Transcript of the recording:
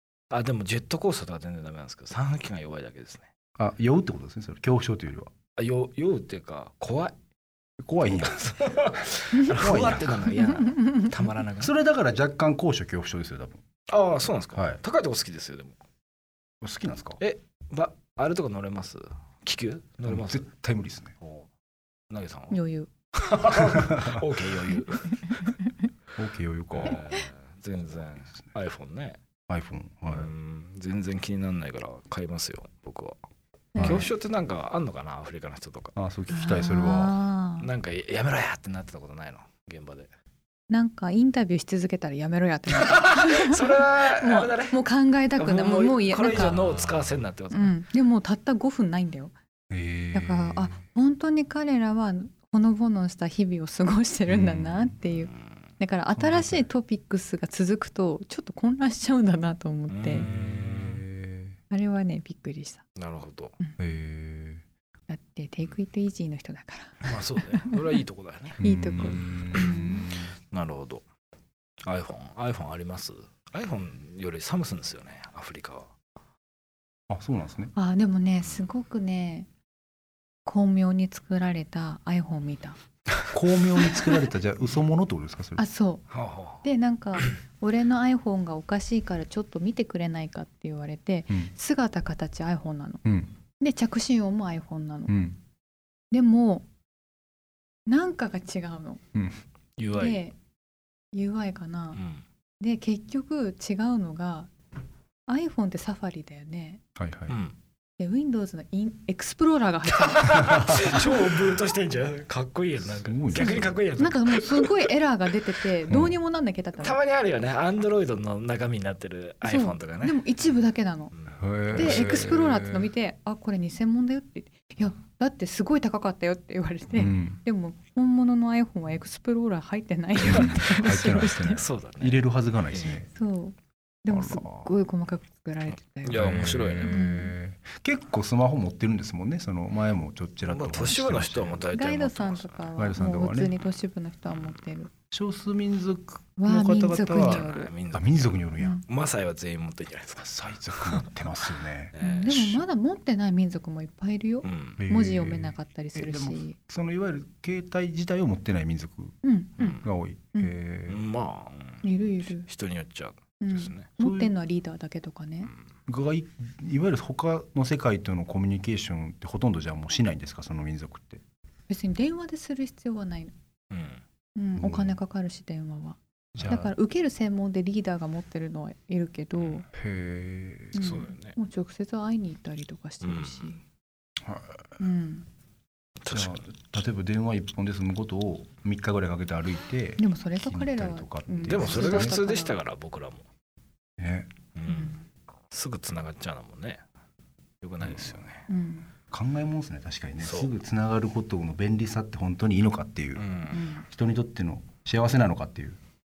あでもジェットコースターとか全然ダメなんですけど三半規が弱いだけですねあ酔うってことですねそれ恐怖症というよりはあよ酔うっていうか怖い 怖いんや怖い怖なってなのが嫌なのたまらなくなそれだから若干高所恐怖症ですよ多分ああそうなんですか、はい高いとこ好きですよでも好きなんですかえばあれとか乗れます気球乗れます絶対無理ですねおなぎさんは 余裕 OK 余裕 OK 余裕かえー全然 iPhone ね、 iPhone はういん全然気にならないから買いますよ僕ははい恐怖症ってなんかあんのかなアフリカの人とかあそう聞きたいそれはあー なんかやめろやってなってたことないの現場でなんかインタビューし続けたらやめろやってなったそれはもあれだねうもう考えたくないもうもういやこなれん以上か、脳を使わせんなってことうね、ん、でもたった5分ないんだよへーだからあ本当に彼らはほのぼのした日々を過ごしてるんだなっていう、んだから新しいトピックスが続くとちょっと混乱しちゃうんだなと思って、うんへあれはねびっくりしたなるほどーへだってテイクイットイージーの人だからまあそうだねそれはいいとこだよねーいいとこうん なるほど iPhone iPhone あります iPhone よりサムスンですよねアフリカはあそうなんですねあでもねすごくね巧妙に作られた iPhone を見た巧妙に作られたじゃあ嘘物ってことですかそれあそうはあはあでなんか俺の iPhone がおかしいからちょっと見てくれないかって言われてうん姿形 iPhone なのうんで着信音も iPhone なのうんでもなんかが違うの UI で UI かう、なんで結局違うのが iPhone ってサファリだよねはいはいうんで Windows のインエクスプローラーが入ってる 超ブーとしてんじゃんかっこいいやつなんかすごいね逆にかっこいいやつ なんかもうすごいエラーが出ててどうにもなんなきゃだったたの、まにあるよねアンドロイドの中身になってるそう iPhone とかねでも一部だけなのうんへーでエクスプローラーっての見て「あこれ偽物だよ」って言って「いやだってすごい高かったよ」って言われて、うんでも本物の iPhone はエクスプローラー入ってないよって話をし入ってなていそうだね入れるはずがないですねそうでもすっごい細かく作られてたいよや面白いねね結構スマホ持ってるんですもんねその前もちょっちらっとまあお都話市しして部のまし人たけどはもう大ガ体イ持ドってさんまとすかからねガはイドさんとかはねもう普通に都市部の人は持ってる少数民族はの方民々族によはる、民あ族民族によるんや、うんマサイは全員持ってんじゃないですか最族持ってますよ ねうんでもまだ持ってない民族もいっぱいいるようん文字読めなかっったりするえーしたそのいわゆる携帯自体を持ってない民族うんううんんが多い、うんえーまあうんいるいる、人によっちゃうでんす、ね持ってんのはリーダーだけとかねがいいわゆる他の世界とのコミュニケーションってほとんどじゃあもうしないんですかその民族って別に電話でする必要はないの、うんうんうんお金かかるし電話はじゃあだから受ける専門でリーダーが持ってるのはいるけど、うんへえうんそうだよねもう直接会いに行ったりとかしてるし、うん確か例えば電話一本で済むことを3日ぐらいかけて歩いて、でもそれが彼ら聞いたりはとかってうんにでもそれが普通でしたら、から僕らもね、ううんんすぐ繋がっちゃうのもねよくないですよねうん考えもんですね確かにねそうすぐつながることの便利さって本当にいいのかっていう、うん人にとっての幸せなのかっていう